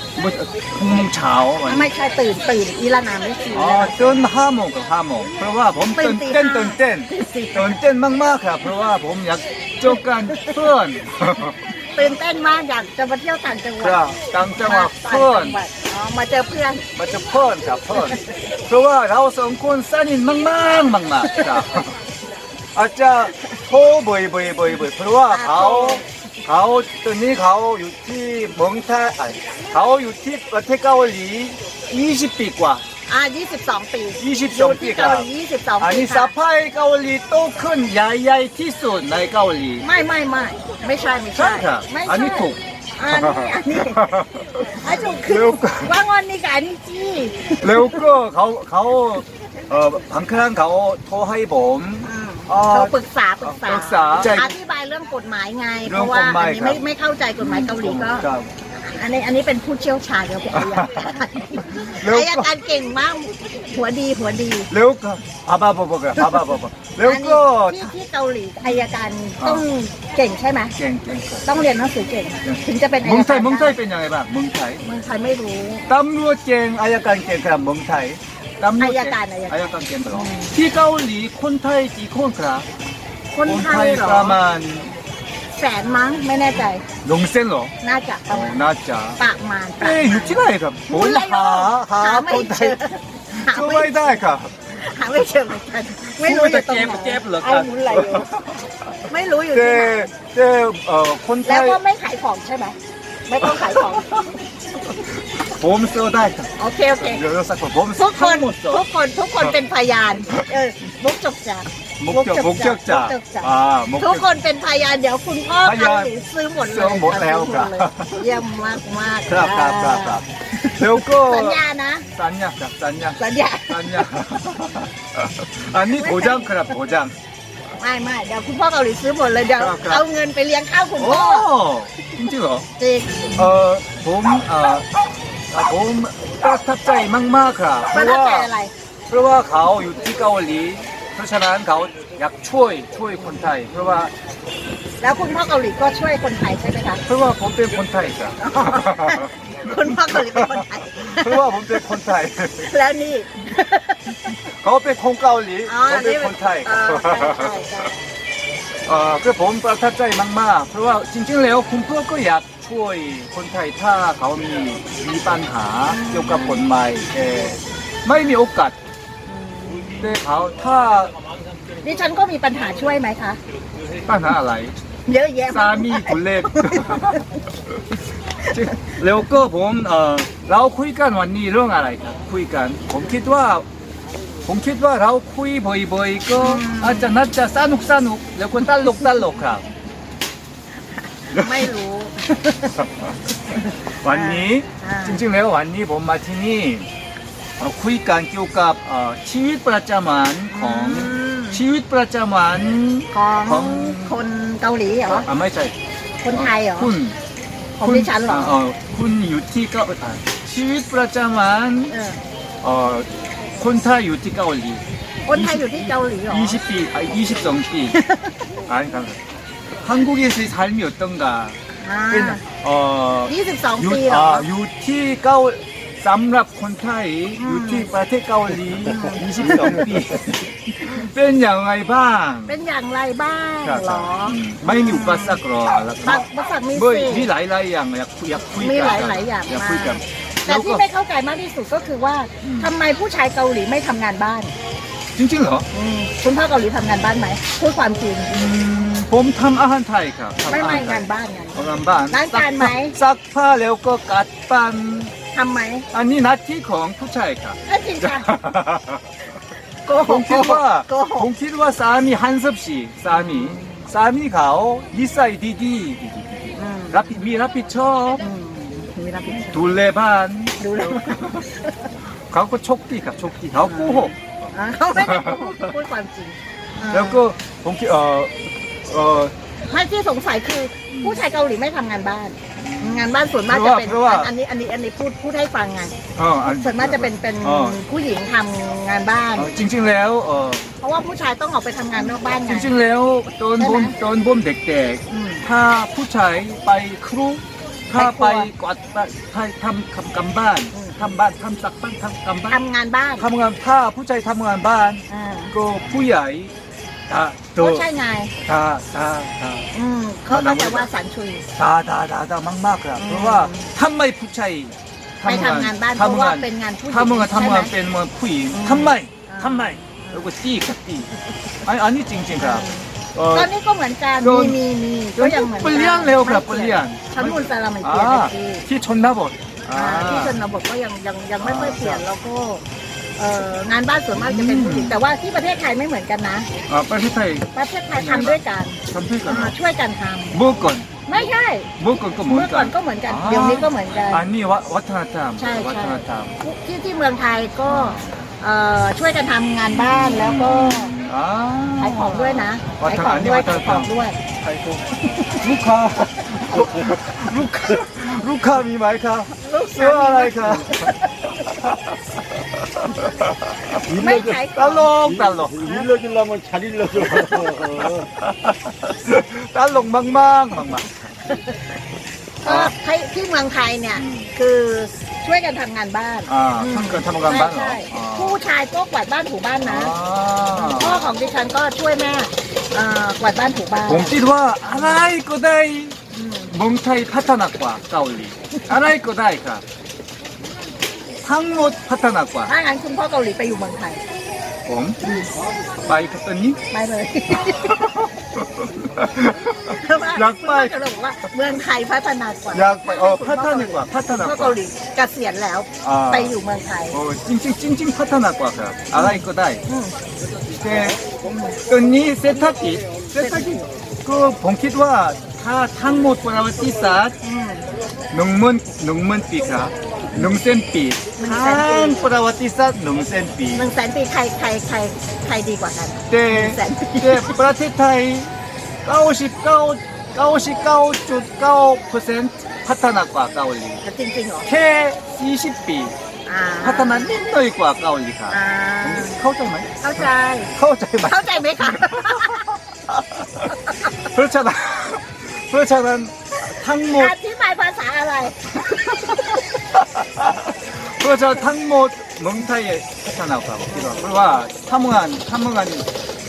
หกโมงเช้าวันอะนี้ไม่ใช่ตื่นตื่นอีลานามไม่สี่อ๋อตื่นห้าโมงกับห้าโมงเพราะว่าผมตื่ตื่นนตีเต้นห้าตื่นเต้นตื่นสี่ตื่นเต้นมากๆครับ เพราะว่าผมอยากเจอกันเพื่อนตื่นเต้นมากอยากจะมาเที่ยวต่างจังหวัคดรับต่างจังหวัดต่างเพื่อนจังหวัดอ๋อมาเจอเพื่อนมาเจอเพื่อนครับเพื่อนเพราะว่าเราสองคนสนิทมากๆมากๆครับอาจจะ โทรบ่อยๆบ่อยๆเพราะว่าเขาเขาตอนนี้เขาอยู่ที่เมืองไทยอะเขาอยู่ที่ประเทศเกาหลี 20 ปีกว่าอะ22 ปี22ปีคเการับหลี22อันปีนี้สะค่ะพายเกาหลีโตขึ้นใหญ่ๆที่สุดในเกาหลี ไม่ไม่ไม่ไม่ใช่ไม่ใช่ใช่ครับไม่ใช่อันนี้ถูกอันนี้อันนี้อันถูกคืเร็อวกว่าว่างวันนี้กับอันนี้จีแล้วก็เขาเขาเอ่อบางครั้งเขาโทรให้ผม อืมอ่าเขาปรึกษาปรึกษาปรึกษาใช่อธิบายเรื่องกฎหมายไง เรื่เพองราะว่ากฎหมายอันนี้ครับ ไม่ไม่เข้าใจกฎหมายเกาหลีก็ ครับ อันนี้อันนี้เป็นผู้เชี่ยวชาญครับผมอายการแล้วก็ อายการเก่งมากหัวดีหัวดีแล้วก็อาบาบาบาอาบาบาบาแล้วก็อันนี้ที่ที่เกาหลีอายการต้องเก่งใช่ไหมเก่งเก่งครับ ต้องเรียนหนังสือเก่ง ถึงจะเป็นอาเมืองยาไทกายรเมืองไทยได้เป็นยังไงบ้างเมืองไทย เมืองไทยไม่รู้ตำรวจเก่งอายการเก่งครับเมืองไทย ตำรวจเก่งอัยการอัยการ อายการเก่งเหรอที่เกาหลีคนไทยกี่คนครับคนไทยเหรอประมาณแสนมั้งไม่แน่ใจ ลงเส้นเหรอน่าจะประมาณน่าจะประมาณประเอ๊ะมาณอยู่ที่ไหนครับผมหาหาหาไม่คนไทเจยอหาช่วไม่ยได้ครับ หาไม่เจอเหมือนกันไม่รู้อยู่ตรงไหนเจ็บเหรอครับไอ้หมุนไหลอยู่ไม่รู้อยู่แต่ที่ไหน แต่เอ่อคนไทแล้วยก็ไม่ขายของใช่ไหม ไม่ต้องขายของ ผมซื้อได้ครับโอเคโอเคเดี๋ยวสักคนผมทุกคนหมดซื้อทุกคน ทุกคนเป็นพยาน เออ มุกจกจาก มุกเจกมุกเจกจ่าอ่ามุกทุกเจคนเป็นพยาน เดี๋ยวคุณพ่อพยานเกาหลีซื้อหมดเลยซื้อหมดแล้วครับซื้อหมดเลยเยี่ยมมากมากครับครับครับครับแล้วก็สัญญานะ สัญญาครับสัญญาสัญญาสัญญาอันนี้โบจังครับโบจังไม่ไม่เดี๋ยวคุณพ่อเกาหลีซื้อหมดเลยเดี๋ยวครับครับเอาเงินไปเลี้ยงข้าวคุณโอ้พ่อจริงๆเหรอจริงเออผมเอ่อ เอ่อผมประทับใจมากๆครับเพประราะทับว่าใจอะไร เพราะว่าเขาอยู่ที่เกาหลี เพราะฉะนั้นเขาอยากช่วยช่วยคนไทย เพราะว่าแล้วคุณพ่อเกาหลีก็ช่วยคนไทยใช่ไหมคะ เพราะว่าผมเป็นคนไทยครับ คุณพ่อเกาหลีเป็นคนไทย เพราะว่าผมเป็นคนไทย แล้วนี่เขาเป็นคนเกาหลีอ๋อผมเป็นคนไทยเออใช่ใช่ใช่เออคือผมประทับใจมากๆ เพราะว่าจริงๆแล้วคุณพ่อก็อยาก ช่วยคนไทยถ้าเขามีมีปัญหาเกี่ยวกับกฎหมายแต่ไม่มีโอกาสแต่เขาถ้าดิฉันก็มีปัญหาช่วยไหมคะ ปัญหาอะไร เยอะแยะสามีคนเล็ก แล้วก็ผมเออเราคุยกันวันนี้เรื่องอะไรครับคุยกัน ผมคิดว่า ผมคิดว่าเราคุยบ่อยๆก็อาจจะน่าจะสนุกสนุกแล้วคนตลกตลกครับ ไม่รู้ 왔니? 찡찡 내가 왔니? 못 마티니? 어, 쿠이깐 끼우깝 어, 치윗 브라짜만 음. 치윗 브라짜만 콩 콘가오리 어? 아, 맞아. คนไทยเหรอ 군. ของดิ 유티가 아, 치윗 브라짜만 어, 콘타 유티가 올리. 콘타 유티 까올리요 20비, 아, 20정비. 아니, 감사합니다. 한국에서의 삶이 어떤가? อ่าเป็นเอ่อ22 ปีเหรออยู่ที่เกาสำหรับคนไทยออยู่ที่ประเทศเกาหลี 22 ปี เป็นอย่างไรบ้างเป็นอย่างไรบ้างหรอไม่มีอุปสรรครอแล้วก็บักบักมีสิ มีหลายหลายอย่างอยากอยากคุยกันมีหลายๆอย่างอยากคุยกันแต่ล้ที่ไม่เข้าใจมากที่สุดก็คือว่าอืม ทำไมผู้ชายเกาหลีไม่ทำงานบ้านจริงๆเหรอ คุณพ่อเกาหลีทำงานบ้านไหมพูดความจริง ผมทำอาหารไทยครับไม่ไม่งานบ้านงานบ้าน ทำงานบ้านล้างจานไหม ซักผ้าแล้วก็กัดปัน ทำไหมอันนี้นัดที่ของผู้ชายครับจริงค่ะโกหผกมโกคิดหว่ากโกหผกมคิดว่าสามีฮันซับชีสามีสามีเขานิสัยดีดีรับผิดมีรับผิดชอบดูแลบ้านดูแลเขาก็โชคดีครับโชคดีเขาโกหกเขาไม่ได้โกหกพูดความจริงแล้วก็ผมคิดเอ่อ เออ ไม่ที่สงสัยคือผู้ชายเกาหลีไม่ทำงานบ้าน งานบ้านส่วนมากเพจะราะว่าเป็นเพราะว่า อันนี้อันนี้อันนี้พูดพูดให้ฟังไงเอออัส่วนมากจะเป็นเป็นอ๋อ ผู้หญิงทำงานบ้าน เออจริง ๆ แล้วเออเพราะว่าผู้ชายต้องออกไปทำงานนอกบ้านจไง ริง ๆ แล้วตอนใช่ผไหมมตอนผมเด็กอืม ๆถ้าผู้ชายไปครูถ้าไปไปครัวกวาดบ้านถ้าทำทำกำบ้านอืม ทำบ้านทำสักบ้านทำกำบ้านทำงานบ้านทำงานถ้าผู้ชายทำงานบ้าน อ่า ก็ผู้ใหญ่ ตาโตก็ใช่ไงตาตาตา อืมเขาก็จะว่าสันชุย ตาตาตาตามากๆครับอืม เพราะว่าทำไมผู้ชายไปทำงานบ้านเพราะว่าเป็นงานผู้หญิงทำงานทำงานใช่ไหม เป็นมือผู้หญิงอืมทำไมอ่า ทำไมแล้วก็ตีกับตีอันอันนี้จริงๆครับเออตอนนี้ก็เหมือนกันโดมีน มีมีก็ยังเหมือนเปลี่ยนเร็วครับเปลี่ยนชั้นมูลสารมันอ่าเปลี่ยนไปทีที่ชนบทอ่าที่ชนบทก็ยังยังยังไม่ค่อยเปลี่ยนแล้วก็ เอ่องานบ้านส่วนมากจะเป็นผู้หญิงแต่ว่าที่ประเทศไทยไม่เหมือนกันนะ อ่าประเทศไทยประเทศไทยทำด้วยกันทำด้วยกันอ่าช่วยกันทำเมื่อก่อนไม่ใช่เมื่อก่อนก็เหมือเมื่นอกัก่อนนก็เหมือนกันอ่าเดี๋ยวนี้ก็เหมือนกัน อันนี้วัฒวัฒนธรรมใช่ใช่ วัฒนธรรมที่ที่เมืองไทยก็เอ่อช่วยกันทำงานบ้านแล้วก็อ่าขายของด้วยนะวัขายฒขนองด้วยวัฒขานยธขรรองมด้วยลูกค้าลูกค้าลูกค้ามีไหมครับเสื้ออะไรครับ ไม่ขายตลกตลก 일러주려면 잘 일러 줘. ตลกมากมากมากก็ให้ที่เมืองไทยเนี่ย คือช่วยกันทำงานบ้านๆอ่าท่านทำงานบ้านเหรอผู้ชายก็กวาดบ้านถูบ้านนะพ่อของดิฉันก็ช่วยแม่กวาดบ้านถูบ้านผมคิดว่าอะไรก็ได้เมืองไทยพัฒนากว่าเกาหลีอะไรก็ได้ครับ ทั้งหมดพัฒนากว่า ถ้างั้นคุณพ่อเกาหลีไปอยู่เมืองไทย ผมไปพัฒนี้ ไปเลยอยากไป คุณพ่อจะบอกว่าเมืองไทยพัฒนากว่าอยากไปเออพัฒนากว่าพัฒนาพ่อกว่าเกาหลีเกษียณแล้วอ่า ไปอยู่เมืองไทยโอ้จริงจริงจริงจริงพัฒนากว่าครับอะไรก็ได้อืมแต่ตอนนี้เศรษฐกิจเศรษฐกิจก็ผมคิดว่าถ้าทั้งหมดประวัติศาสตร์อืมหนึ่งหมื่นหนึ่งหมื่นปีครับ หนึ่งเซนปีหนึ่งแสนปีทั้งประวัติศาสตร์หนึ่งเซนปีหนึ่งแสนปีใครใครใครใครดีกว่ากันแต่แสนปีแต่ประเทศไทยเก้าสิบเก้าเก้าสิบเก้าจุดเก้าเปอร์เซ็นต์พัฒนากว่าเกาหลีจริงจริงๆเหรอแค่สี่สิบปีอ่าพัฒนานิดหน่อยกว่าเกาหลีครับอ่าเข้าใจไหมเข้าใจเข้าใจไหมเข้าใจไหมคะเพราะฉะนั้นเพราะฉะนั้นทั้งหมด อธิบายภาษาอะไร เพราะฉะนั้นทั้งหมดเมืองไทยพัฒนากว่าคิดว่าเพราะว่าทำงานทำงาน